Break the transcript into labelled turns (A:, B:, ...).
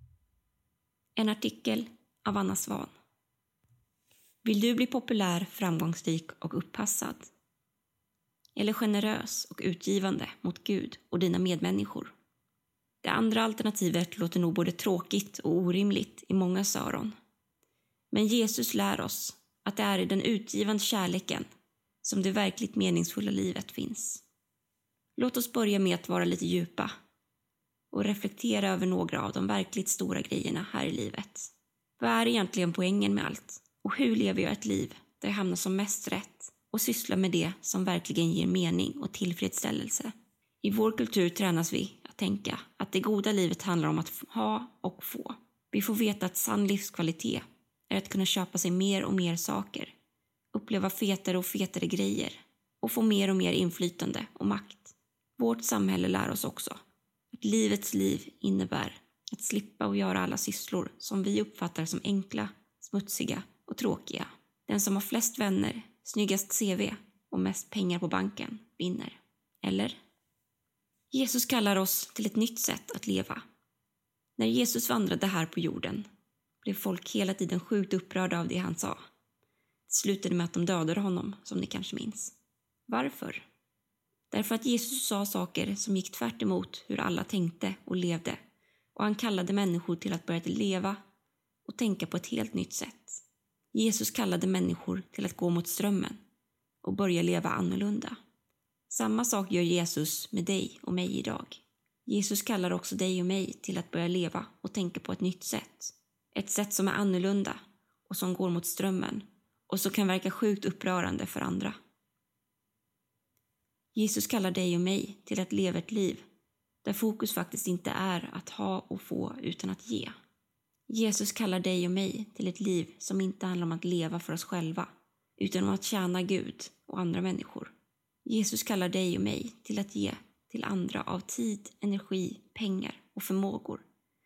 A: En artikel av Anna Svan. Vill du bli populär, framgångsrik och uppassad? Eller generös och utgivande mot Gud och dina medmänniskor? Det andra alternativet låter nog både tråkigt och orimligt i många öron. Men Jesus lär oss att det är i den utgivande kärleken som det verkligt meningsfulla livet finns. Låt oss börja med att vara lite djupa och reflektera över några av de verkligt stora grejerna här i livet. Vad är egentligen poängen med allt? Och hur lever jag ett liv där jag hamnar som mest rätt och sysslar med det som verkligen ger mening och tillfredsställelse? I vår kultur tränas vi att tänka att det goda livet handlar om att ha och få. Vi får veta att sann livskvalitet är att kunna köpa sig mer och mer saker, uppleva fetare och fetare grejer och få mer och mer inflytande och makt. Vårt samhälle lär oss också livets liv innebär att slippa och göra alla sysslor som vi uppfattar som enkla, smutsiga och tråkiga. Den som har flest vänner, snyggast CV och mest pengar på banken vinner. Eller? Jesus kallar oss till ett nytt sätt att leva. När Jesus vandrade här på jorden blev folk hela tiden sjukt upprörda av det han sa. Det slutade med att de dödade honom, som ni kanske minns. Varför? Därför att Jesus sa saker som gick tvärt hur alla tänkte och levde och han kallade människor till att börja leva och tänka på ett helt nytt sätt. Jesus kallade människor till att gå mot strömmen och börja leva annorlunda. Samma sak gör Jesus med dig och mig idag. Jesus kallar också dig och mig till att börja leva och tänka på ett nytt sätt. Ett sätt som är annorlunda och som går mot strömmen och som kan verka sjukt upprörande för andra. Jesus kallar dig och mig till att leva ett liv där fokus faktiskt inte är att ha och få utan att ge. Jesus kallar dig och mig till ett liv som inte handlar om att leva för oss själva utan om att tjäna Gud och andra människor. Jesus kallar dig och mig till att ge till andra av tid, energi, pengar och förmågor